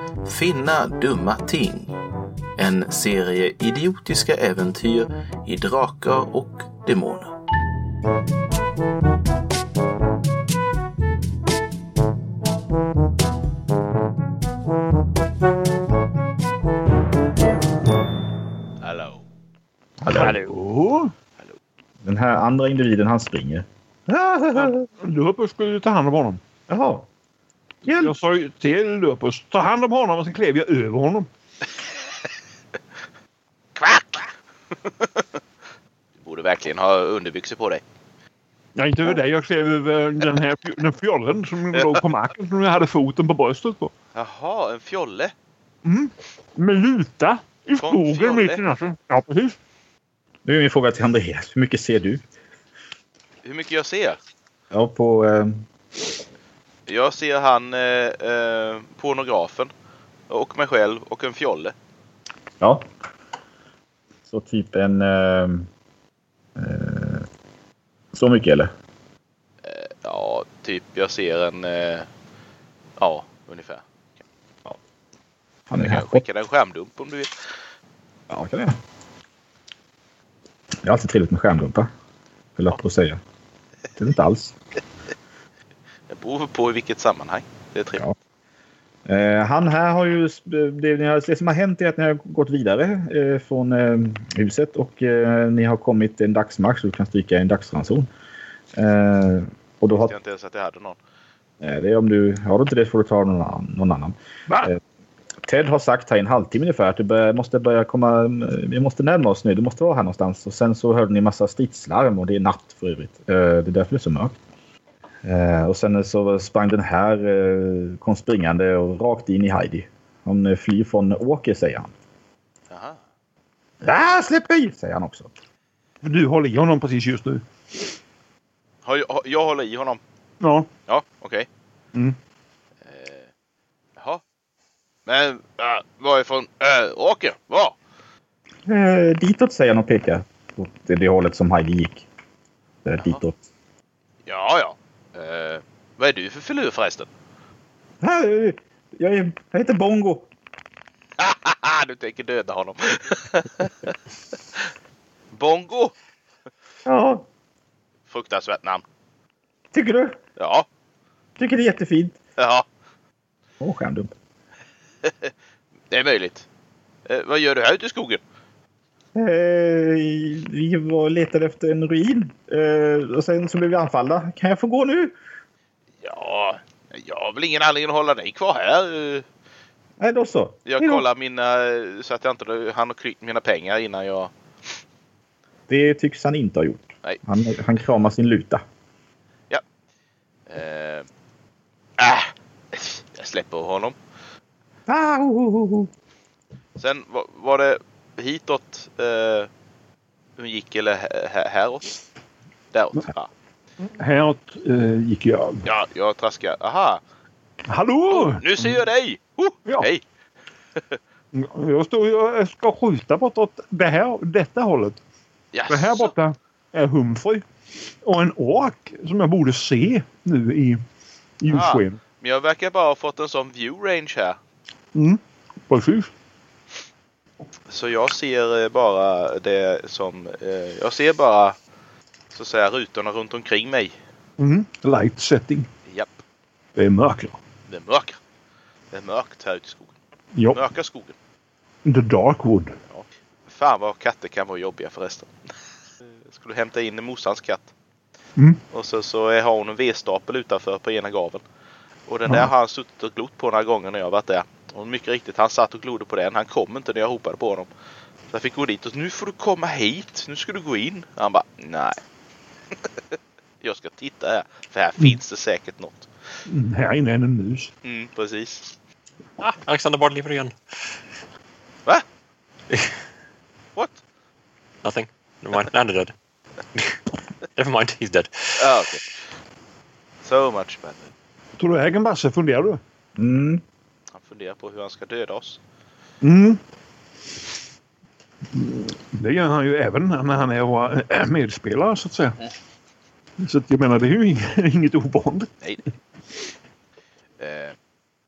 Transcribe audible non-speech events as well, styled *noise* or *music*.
Finna dumma ting. En serie idiotiska äventyr i drakar och demoner. Hallå. Hallå. Hallå! Den här andra individen han springer. Lupus skulle ju ta hand om honom. Jaha. Hjälp! Jag sa ju till Lupus, ta hand om honom och sen klev jag över honom. Kvack! *laughs* du borde verkligen ha underbyxor på dig. Ja, inte över dig. Jag klev över den här fj- den fjollen som låg på marken som jag hade foten på bröstet på. Jaha, en fjolle. Med luta Kom, i skogen fjolle. mitt i natten. Ja, precis. Nu är min fråga till Andreas. Hur mycket ser du? Hur mycket jag ser? Ja, på... Eh, Jag ser han, eh, eh, pornografen. Och mig själv och en fjolle. ja. Så typ en... Eh, eh, så mycket eller? Ja, typ jag ser en... Eh, ja, ungefär. Han är Jag kan här. skicka dig en skärmdump om du vill. Ja, kan jag. Det är alltid trevligt med skärmdumpar. Höll jag på att säga. Det är det inte alls. Det beror på i vilket sammanhang. Det är trevligt. Eh, han här har ju... Det, ni har- det som har hänt är att ni har gått vidare eh, från eh, huset och eh, ni har kommit en dagsmax. Du kan stryka en dagsranson. Eh, och då Jag har... visste inte ens att jag hade någon. Nej, det är om du... Har du inte det får du ta någon annan. Någon annan. Va? Eh, Ted har sagt här i en halvtimme ungefär att du bör, måste börja komma... Vi måste närma oss nu. Du måste vara här någonstans. Och sen så hörde ni massa stridslarm och det är natt för övrigt. Eh, Det är därför det är så mörkt. Eh, Och sen så sprang den här, eh, kom springande och rakt in i Heidi. Hon eh, flyr från åker, säger han. Jaha. Ah, släpp mig! säger han också. För Du håller i honom precis just nu. Har jag, har- jag håller i honom. Ja. Ja, okej. Mm. Eh, jaha. Men äh, varifrån? Äh, åker? Var? Eh, Ditåt, säger han och pekar åt det, det hållet som Heidi gick. Eh, Ditåt. Ja, ja. Eh, vad är du för filur förresten? *laughs* Hej! eh, Jag, är, jag heter Bongo. du tänker döda honom. *laughs* Bongo! Ja, Fruktansvärt namn. tycker du? Ja, Tycker det är jättefint. ja, Åh, skärmdump. det är möjligt. Eh, vad gör du här ute i skogen? Eh, vi var letade efter en ruin eh, och sen så blev vi anfallna. Kan jag få gå nu? Ja, jag har väl ingen anledning att hålla dig kvar här. Eh, Nej, då så. Jag Hej då. kollar mina, eh, så att jag inte hann klippt mina pengar innan jag... Det tycks han inte ha gjort. Nej. Han, han kramar sin luta. Eh, äh, jag släpper honom. Ah, ho, ho, ho, ho. Sen var, var det hitåt eh, hon gick eller hä- hä- häråt? Mm. Däråt? Ja, Häråt eh, gick jag. ja jag traskar. Aha! Hallå! Nu ser jag dig! Oh, Ja. Hej! Jag står jag ska skjuta bortåt det här, detta hållet. För här Jaså. borta är Humphrey och en ork som jag borde se nu i Ah. ljussken. Men jag verkar bara ha fått en sån view range här. Mm. Precis. Så jag ser eh, bara det som... Eh, jag ser bara så att säga rutorna runt omkring mig. Mm. Light setting. Japp, Det är mörker. det är mörkt. Det är mörkt här ute i skogen. Ja. Mörka skogen. The Dark Wood. Fan vad katter kan vara jobbiga förresten. Jag skulle hämta in morsans katt. Mm. Och så, så är- har hon en vedstapel utanför på ena gaveln. Och den där har han suttit och glott på några gånger när jag varit där. Och mycket riktigt, han satt och glodde på den. Han kom inte när jag ropade på honom. Så jag fick gå dit och nu får du komma hit. Nu ska du gå in. Han bara, nej. *laughs* jag ska titta här. För här finns det säkert något. Mm. Här inne är en mus. Mm, precis. Ah, *laughs* Alexander Bard lever igen. Va? What? Nothing. Never mind. *laughs* Now they're dead. Never mind. He's dead. Ah, okay. So much better. Tror du äger en massa? Funderar du? Mm. Han funderar på hur han ska döda oss. Mm. Det gör han ju även när han är vår äh, *clears throat* medspelare *laughs* så att säga. Så att jag menar det är ju ing- inget ovanligt. Nej. Eh,